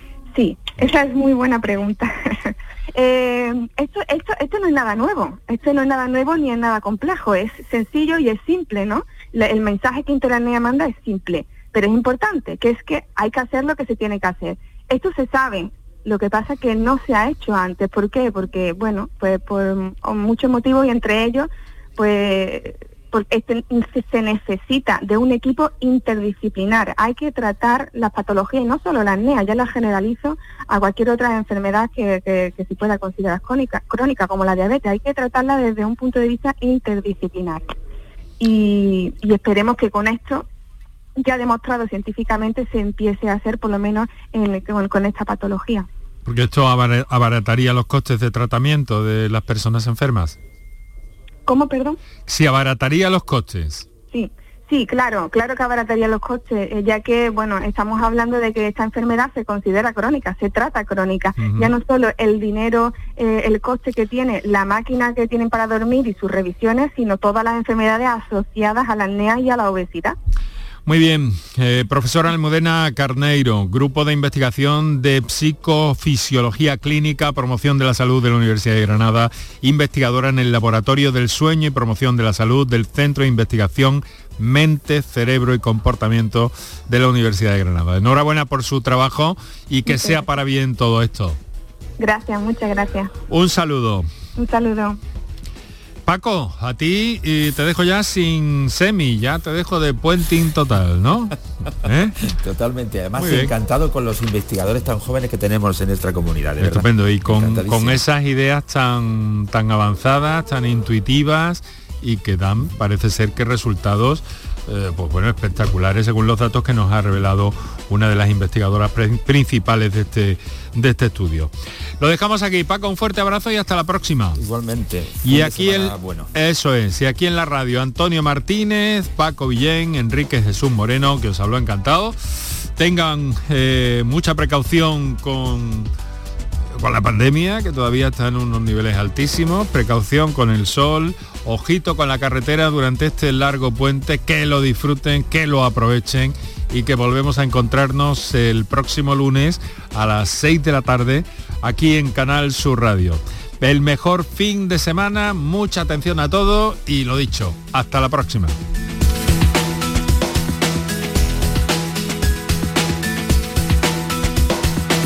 Sí, esa es muy buena pregunta. Eh, esto, esto, esto no es nada nuevo, esto no es nada nuevo ni es nada complejo, es sencillo y es simple, ¿no? el mensaje que Interanea manda es simple, pero es importante, que es que hay que hacer lo que se tiene que hacer. Esto se sabe, lo que pasa es que no se ha hecho antes. ¿Por qué? Porque, bueno, pues por muchos motivos y entre ellos, pues porque se necesita de un equipo interdisciplinar. Hay que tratar las patologías, y no solo la apnea, ya la generalizo a cualquier otra enfermedad que, que, se pueda considerar crónica, crónica, como la diabetes. Hay que tratarla desde un punto de vista interdisciplinar. Y, esperemos que con esto ya demostrado científicamente se empiece a hacer por lo menos con esta patología. Porque esto abarataría los costes de tratamiento de las personas enfermas. ¿Cómo, perdón? Si abarataría los costes. Sí, sí, claro, claro que abarataría los costes, eh, ya que, bueno, estamos hablando de que esta enfermedad se considera crónica, se trata crónica. Ya no solo el dinero, eh, el coste que tiene la máquina que tienen para dormir y sus revisiones, sino todas las enfermedades asociadas a la apnea y a la obesidad. Muy bien, eh, profesora Almudena Carneiro, Grupo de Investigación de Psicofisiología Clínica, Promoción de la Salud de la Universidad de Granada, investigadora en el Laboratorio del Sueño y Promoción de la Salud del Centro de Investigación Mente, Cerebro y Comportamiento de la Universidad de Granada. Enhorabuena por su trabajo y que sea para bien todo esto. Gracias, muchas gracias. Un saludo. Un saludo. Paco, a ti y te dejo ya sin semi, ya te dejo de puenting total, ¿no? ¿Eh? Totalmente, además encantado con los investigadores tan jóvenes que tenemos en nuestra comunidad. Estupendo, y con, esas ideas tan, tan avanzadas, tan intuitivas y que dan, parece ser que resultados eh, pues bueno, espectaculares según los datos que nos ha revelado una de las investigadoras principales de este, de este estudio. Lo dejamos aquí, Paco, un fuerte abrazo y hasta la próxima. Igualmente. Y aquí el, bueno. eso es, y aquí en la radio Antonio Martínez, Paco Villén, Enrique Jesús Moreno, que os habló encantado. Tengan eh, mucha precaución con con la pandemia, que todavía está en unos niveles altísimos, precaución con el sol, ojito con la carretera durante este largo puente, que lo disfruten, que lo aprovechen. Y que volvemos a encontrarnos el próximo lunes a las 6 de la tarde aquí en Canal Sur Radio. El mejor fin de semana, mucha atención a todo. Y lo dicho, hasta la próxima.